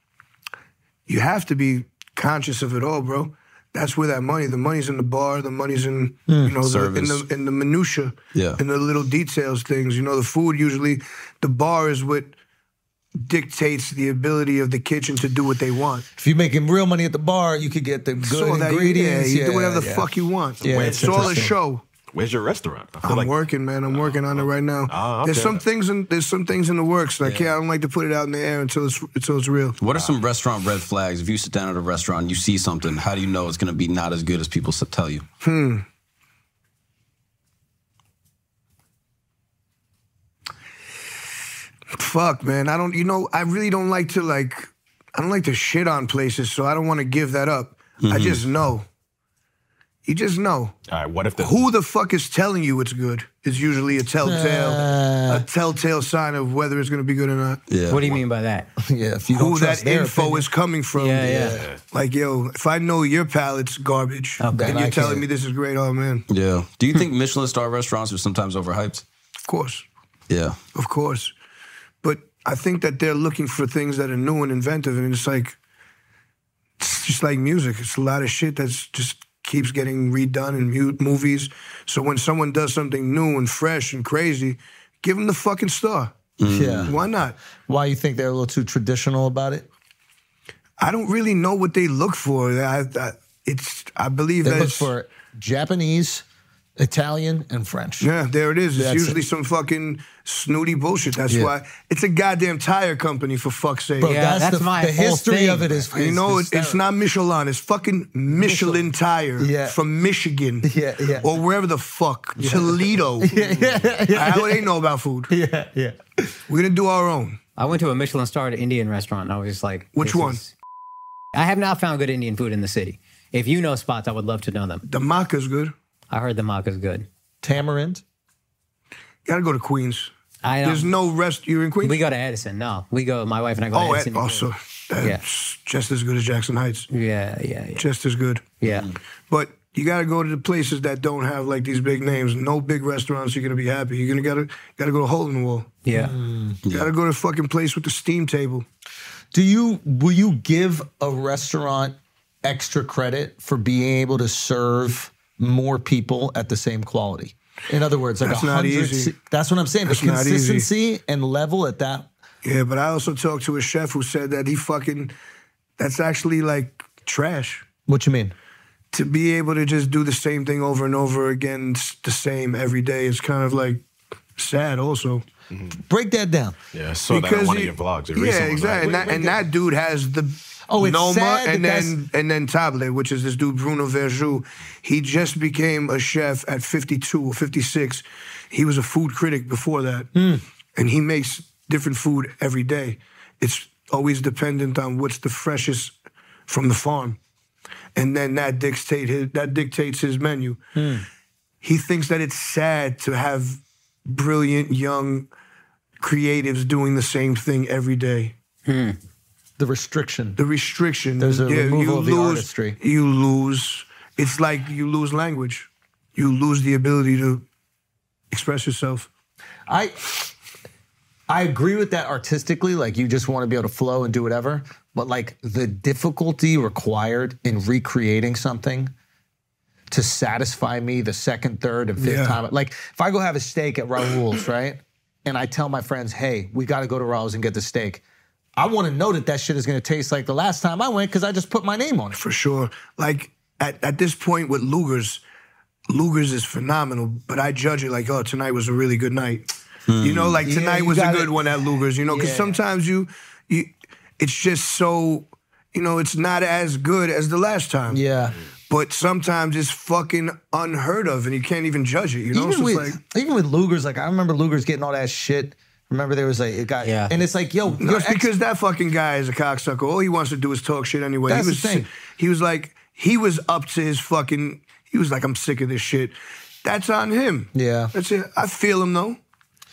You have to be conscious of it all, bro. That's where that money. The money's in the bar. The money's in you know the, in Service. the in the minutia. Yeah. In the little details things. You know the food usually. The bar is what dictates the ability of the kitchen to do what they want. If you're making real money at the bar, you could get the good So that ingredients. you, yeah, you do whatever the yeah. fuck you want. Yeah, it's it's all a interesting. show. Where's your restaurant? I feel I'm like working, man. I'm working on it right now. Ah, There's okay. some things in there's some things in the works. and I can't. I don't like to put it out in the air until it's until it's real. What are some restaurant red flags? If you sit down at a restaurant and you see something, how do you know it's going to be not as good as people s- tell you? Fuck, man. I don't. You know, I really don't like to like. I don't like to shit on places, so I don't want to give that up. Mm-hmm. I just know. You just know All right, what if the who the fuck is telling you it's good. Is usually a telltale, Uh. a telltale sign of whether it's going to be good or not. Yeah. What do you mean by that? Yeah, if you don't Who trust that their info opinion. is coming from? Yeah, yeah. Like, yo, if I know your palate's garbage, Okay. and Then you're I telling can't- me this is great, oh man, Yeah. Do you think Michelin star restaurants are sometimes overhyped? of course. Yeah. Of course. But I think that they're looking for things that are new and inventive. And it's like, it's just like music. It's a lot of shit that's just keeps getting redone in mu- movies. So when someone does something new and fresh and crazy, give them the fucking star. Yeah. Why not? Why you think they're a little too traditional about it? I don't really know what they look for. I, I, it's, I believe They that look it's- for Japanese, Italian, and French. Yeah, there it is. It's That's usually it. some fucking snooty bullshit. That's Yeah. why it's a goddamn tire company for fuck's sake. Bro, Yeah, that's the, my the whole history thing. of it is. You is know, it, it's hysterical. not Michelin. It's fucking Michelin, tire Yeah. from Michigan. Yeah, yeah. Or wherever the fuck. Toledo. How they know about food? Yeah, yeah. We're going to do our own. I went to a Michelin starred Indian restaurant and I was just like, Which this one? is- I have not found good Indian food in the city. If you know spots, I would love to know them. The maca's good. I heard the maca's good. Tamarind. Gotta go to Queens. I There's don't. no rest. You're in Queens? We go to Edison. No, we go. My wife and I go oh, to at, Edison. also. That's just as good as Jackson Heights. Yeah, yeah, yeah. Just as good. yeah. But you gotta go to the places that don't have like these big names. No big restaurants. You're gonna be happy. You're gonna gotta gotta go to Hole in the Wall. Yeah. Gotta go to the fucking place with the steam table. Do you will you give a restaurant extra credit for being able to serve more people at the same quality? In other words, like That's a not hundred. easy. se- That's what I'm saying. That's the not easy. consistency and level at that. Yeah, but I also talked to a chef who said that he fucking that's actually like trash What you mean? to be able to just do the same thing over and over again s- the same every day is kind of like sad also Break that down. Yeah, I saw that in one he- of your vlogs. Your yeah, recent one, exactly. And, Right? that, and that dude has the Oh, it's Noma sad and that then and then Table, which is this dude Bruno Verjou. He just became a chef at 52 or 56. He was a food critic before that, Hmm. and he makes different food every day. It's always dependent on what's the freshest from the farm, and then that dictate his, that dictates his menu. Hmm. He thinks that it's sad to have brilliant young creatives doing the same thing every day. The restriction. The restriction. There's a yeah, removal you of the lose, artistry. You lose. It's like you lose language. You lose the ability to express yourself. I I agree with that artistically. Like you just want to be able to flow and do whatever. But like the difficulty required in recreating something to satisfy me the second, third, and fifth Yeah. time. Like if I go have a steak at Raoul's, right? And I tell my friends, hey, we got to go to Raoul's and get the steak. I want to know that that shit is going to taste like the last time I went because I just put my name on it. for sure. Like at, at this point with Luger's, Luger's is phenomenal, but I judge it like, oh, tonight was a really good night. You know, like tonight Hmm. you was a gotta- good one at Luger's, you know, because Yeah. sometimes you, you, it's just so, you know, it's not as good as the last time. Yeah. But sometimes it's fucking unheard of and you can't even judge it, you know? even So with it's like, even with Luger's, like I remember Luger's getting all that shit. Remember there was like it got Yeah. and it's like yo, your That's ex- because that fucking guy is a cocksucker. All he wants to do is talk shit anyway. That's he the was thing. he was like he was up to his fucking he was like I'm sick of this shit. That's on him. Yeah. That's it. I feel him though.